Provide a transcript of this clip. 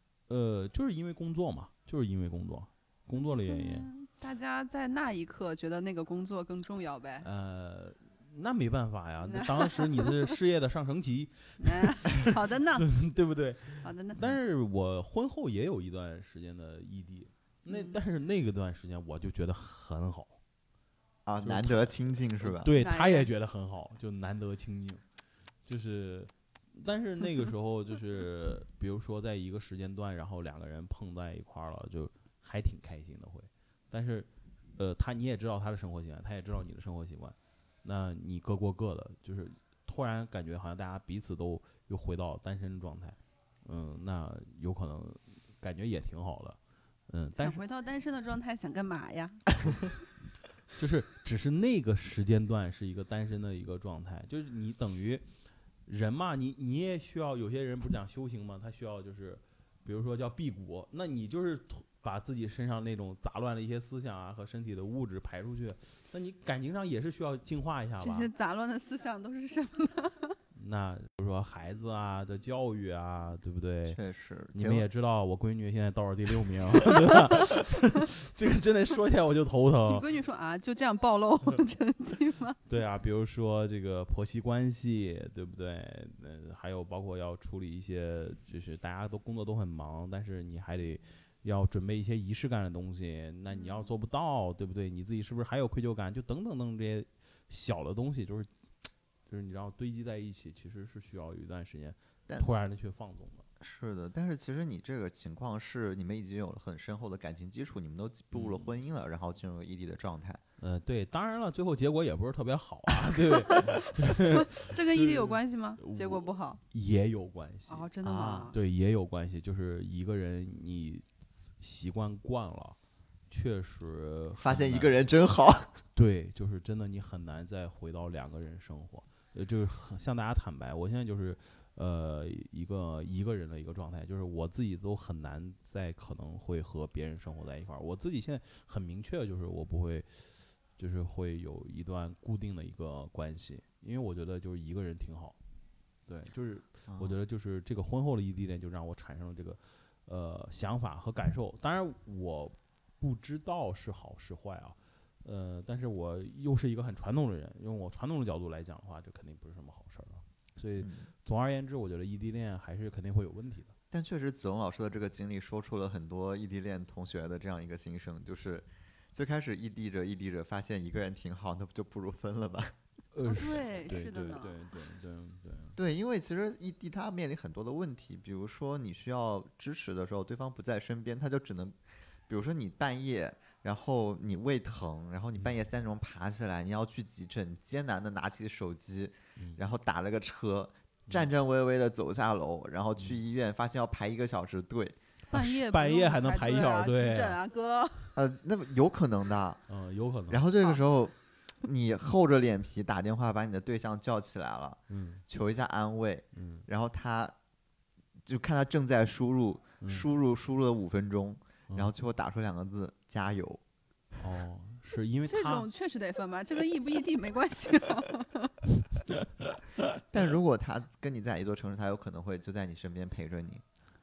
呃，就是因为工作嘛，就是因为工作，工作的原因。。嗯大家在那一刻觉得那个工作更重要呗 呃，那没办法呀，那那当时你是事业的上升期， 嗯 好的呢，对不对？好的呢。但是我婚后也有一段时间的异地，那嗯但是那个段时间我就觉得很好，啊，就是难得清近是吧？对，男他也人觉得很好，就难得清静，就是，但是那个时候就是，比如说在一个时间段，然后两个人碰在一块儿了，就还挺开心的会，但是，呃，他你也知道他的生活习惯，他也知道你的生活习惯，那你各过各的，就是突然感觉好像大家彼此都又回到单身状态，嗯，那有可能感觉也挺好的，嗯，但想是。回到单身的状态，想干嘛呀？就是只是那个时间段是一个单身的一个状态，就是你等于人嘛，你你也需要有些人不是讲修行嘛，他需要就是比如说叫辟谷，那你就是吐把自己身上那种杂乱的一些思想啊和身体的物质排出去，那你感情上也是需要净化一下这吧些？杂乱的思想都是什么？那比如说孩子啊的教育啊，对不对？确实，你结们婚也知道，我闺女现在倒数第六名，对吧？ 这个真的说起来我就头你疼。闺女说啊，就这样暴露 我的成绩吗？对啊，比如说这个婆媳关系，对不对？呃，还有包括要处理一些，就是大家都工作都很忙，但是你还得要准备一些仪式感的东西，那你要做不到，对不对？你自己是不是还有愧疚感？就等等等这些小的东西，就是就是你知道堆积在一起，其实是需要有一段时间但突然的去放纵的。是的，但是其实你这个情况是你们已经有了很深厚的感情基础，你们都步入了嗯婚姻了，然后进入了异地的状 态。呃，对，当然了，最后结果也不是特别好 啊，对不对？就是这跟异地有是关系吗？结我果不好也有关系哦，真的啊吗？对，也有关系，就是一个人你习惯惯了，确实发很现一难个人真好，对，就是真的你很难再回到两个人生活。呃，就是很向大家坦白，我现在就是呃一个一个人的一个状态，就是我自己都很难再可能会和别人生活在一块儿。我自己现在很明确，就是我不会，就是会有一段固定的一个关系，因为我觉得就是一个人挺好。对，就是我觉得得就是这个婚后的异地恋，就让我产生了这个呃想法和感受。当然，我不知道是好是坏啊，呃，但是我又是一个很传统的人，用我传统的角度来讲的话，这肯定不是什么好事儿啊。所嗯以，总而言之，我觉得异地恋还是肯定会有问题的。但确实，子龙老师的这个经历说出了很多异地恋同学的这样一个心声，就是最开始异地着异地着，发现一个人挺好，那不就不如分了吧？呃，哦是对对是的对对呢对对对，对，因为其实异地他面临很多的问题，比如说你需要支持的时候，对方不在身边，他就只能，比如说你半夜，然后你胃疼，然后你半嗯夜三点钟爬起来，你要去急诊，艰难的拿起手机，嗯然后打了个车，战战巍巍的走下楼，然后嗯去医院，发现要排一个小时队，半夜啊半不夜用还能排排一队小啊队急诊啊， 哥，呃，那么有可能的。嗯、有可能。然后这个时候，你厚着脸皮打电话把你的对象叫起来了，嗯求一下安慰，嗯，然后他就看他正在输入，嗯输入输入了五分钟，然后嗯最后打出两个字“加油”。哦，是因为这他种确实得分吧，这跟异不异地没关 系。但如果他跟你在一座城市，他有可能会就在你身边陪着你，